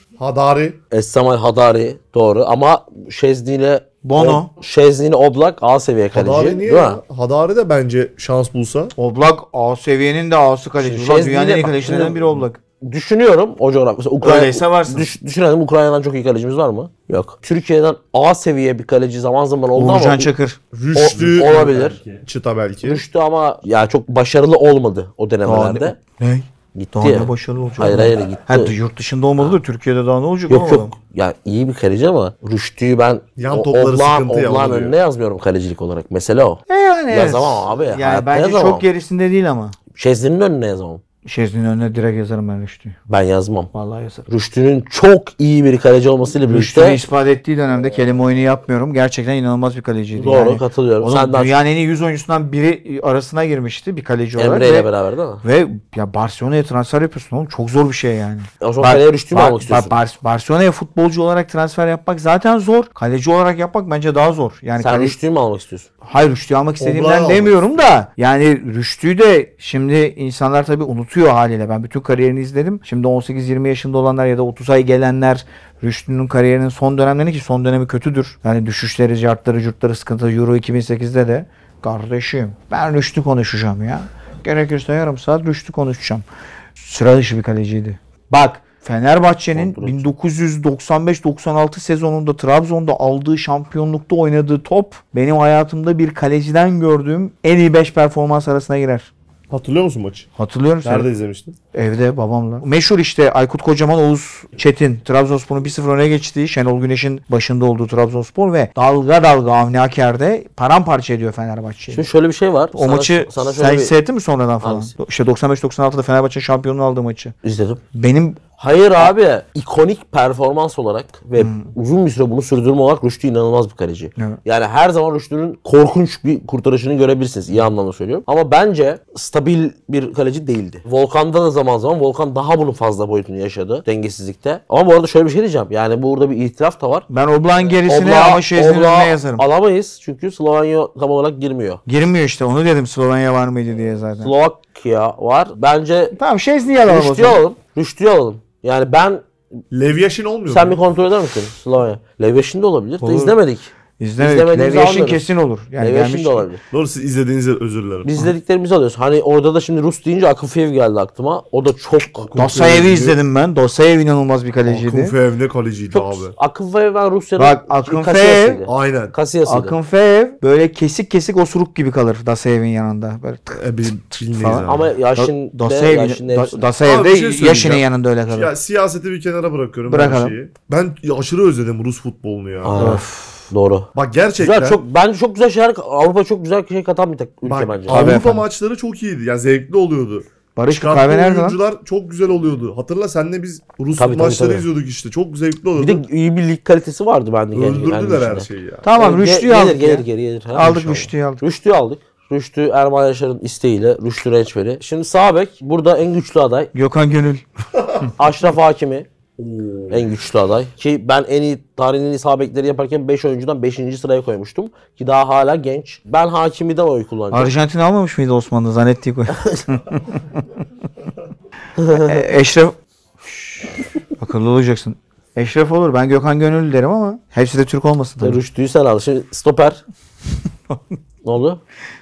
Hadari. Essamay Hadari doğru ama Şezni ile Bono. Şezni ile Oblak A seviye kaleci. Hadari niye değil mi? ya? Hadari de bence şans bulsa. Oblak A seviyenin de A'sı kaleci. Şimdi Ulan Şezni'yle- dünyanın en iyi kalecilerinden biri Oblak. Düşünüyorum o coğrafyası. Ukrayna, Öyleyse varsın. Düş, düşünelim Ukrayna'dan çok iyi kalecimiz var mı? Yok. Türkiye'den A seviye bir kaleci zaman zaman oldu Uğurcan ama Çakır. Rüştü. o- olabilir. Çıta belki. Düştü ama ya çok başarılı olmadı o denemelerde. Ne? Gitti. Daha ne başarılı olacak? Hayır, hayır, gitti. Ha, yurt dışında olmadı da Türkiye'de daha ne olacak? Yok oğlum? yok. Ya iyi bir kaleci ama Rüştü'yü ben Yan o- topları Oblak'ın- sıkıntı ya, onu Oblak'ın diyor. önüne yazmıyorum kalecilik olarak. Mesele o. E yani evet. Yazamam abi, hayatta Yani bence yazamam. çok gerisinde değil ama. Şezli'nin önüne yazamam. Şezli'nin önüne direkt yazarım ben Rüştü'yü. Ben yazmam. Vallahi yazarım. Rüştü'nün çok iyi bir kaleci olmasıyla Rüştü'nü birlikte ispat ettiği dönemde kelime oyunu yapmıyorum. Gerçekten inanılmaz bir kaleciydi. Ee, Doğru, yani. katılıyorum. Oğlum, Sen daha- dünyanın en iyi 100 oyuncusundan biri e, arasına girmişti bir kaleci olarak. Emre ile ve, beraber değil mi? ve ya Barcelona'ya transfer yapıyorsun oğlum. Çok zor bir şey yani. O zaman kaleye Rüştü'yü mü almak istiyorsun? Bar- Barcelona'ya futbolcu olarak transfer yapmak zaten zor. Kaleci olarak yapmak bence daha zor. Yani Sen kale- Rüştü'yü mü almak istiyorsun? Hayır Rüştü'yü almak Oblak'ı istediğimden almak demiyorum da yani Rüştü'yü de şimdi insanlar tabii unutuyor haliyle. Ben bütün kariyerini izledim. Şimdi 18-20 yaşında olanlar ya da 30'a gelenler Rüştü'nün kariyerinin son dönemlerini ki son dönemi kötüdür. Yani düşüşleri, cartları, curtları, sıkıntı Euro 2008'de de kardeşim ben Rüştü konuşacağım ya. Gerekirse yarım saat Rüştü konuşacağım. Sıra dışı bir kaleciydi. Bak Fenerbahçe'nin 1995-96 sezonunda Trabzon'da aldığı şampiyonlukta oynadığı top benim hayatımda bir kaleciden gördüğüm en iyi 5 performans arasına girer. Hatırlıyor musun maçı? Hatırlıyorum Şey- seni. Nerede izlemiştin? Evde babamla. Meşhur işte Aykut Kocaman, Oğuz Çetin. Trabzonspor'un 1-0 öne geçtiği Şenol Güneş'in başında olduğu Trabzonspor ve dalga dalga Avni Aker'de paramparça ediyor Fenerbahçe'yi. Şimdi şöyle bir şey var. O maçı sen seyrettin mi sonradan falan? Hangisi? İşte 95-96'da Fenerbahçe şampiyonluğu aldığı maçı. izledim. Benim Hayır abi ikonik performans olarak ve uzun bir süre bunu sürdürme olarak Rüştü inanılmaz bir kaleci. Hmm. Evet. Yani her zaman Rüştü'nün korkunç bir kurtarışını görebilirsiniz. iyi anlamda söylüyorum. Ama bence stabil bir kaleci değildi. Volkan'da da zaman zaman Volkan daha bunun fazla boyutunu yaşadı dengesizlikte. Ama bu arada şöyle bir şey diyeceğim. Yani burada bir itiraf da var. ben Oblak'ın gerisine Oblak- ama Şezni'nin Oblak'ı önüne yazarım. Alamayız çünkü Slovenya tam olarak girmiyor. Girmiyor işte onu dedim Slovenya var mıydı diye zaten. Slovakya var. Bence tamam Şezni'yi alalım o Rüştü'yü zaman. alalım. Rüştü'yü alalım. Yani ben Levyaşin olmuyor Sen mu? bir kontrol eder misin? Slovenya. Levyeşin de olabilir. De Olur. izlemedik. İzlemedik. İzlemediğimizi Levyeşin almıyoruz. kesin olur. Yani Levyeşin gelmiş- de olabilir. Doğru siz izlediğinizde özür dilerim. Biz izlediklerimizi alıyoruz. Hani orada da şimdi Rus deyince Akıfiyev geldi aklıma. O da çok... Dosaev'i izledim ben. Dosaev inanılmaz bir kaleciydi. Akunfeev ne kaleciydi Çok, abi. Akıfiyev ben Rusya'nın Bak, Akınfeev- Kasiyas'ıydı. Aynen. Kasiyas'ıydı. Akınfeev böyle kesik kesik osuruk gibi kalır Dasayev'in yanında. Böyle tık. E, biz bilmeyiz Falan. abi. Ama Yaşin Do- de Dosaev, Yaşin de Do- hepsi- Dosaev Abi de bir şey söyleyeceğim. Yaşin'in yanında öyle kalır. Ya siyaseti bir kenara bırakıyorum Bırakalım. her şeyi. Ben aşırı özledim Rus futbolunu ya. Aa. Öf. Doğru. Bak gerçekten. Güzel çok bence çok güzel şeyler Avrupa çok güzel şey katan bir tak, ülke Bak, bence. Abi Avrupa efendim. maçları çok iyiydi. Yani zevkli oluyordu. Barış bu kahve Çıkarttığı nerede lan? oyuncular çok güzel oluyordu. Hatırla senle biz Rus Tabii, tabii, maçları tabii. izliyorduk işte. Çok zevkli bir oluyordu. de iyi bir lig kalitesi vardı bende. kendi- kendi Öldürdüler her içinde. şeyi ya. Tamam Ge- Rüştü'yü gelir, aldık. gelir, ya. gelir, gelir. Ha, Aldık inşallah. Rüştü'yü aldık. Rüştü'yü aldık. Rüştü Erman Yaşar'ın isteğiyle Rüştü Rençveri. Şimdi sağ bek burada en güçlü aday. Gökhan Gönül. Aşraf Hakimi en güçlü aday. Ki ben en iyi tarihin en iyi sağ bekleri yaparken 5 oyuncudan 5. sıraya koymuştum. Ki daha hala genç. Ben Hakimi'den oy kullanacağım. Arjantin almamış mıydı Osmanlı zannettiği koy. E, Eşref. Şşş, Akıllı olacaksın. Eşref olur. Ben Gökhan Gönül derim ama hepsi de Türk olmasın tabii. Rüştü'yü sen al. Şimdi stoper. ne oldu?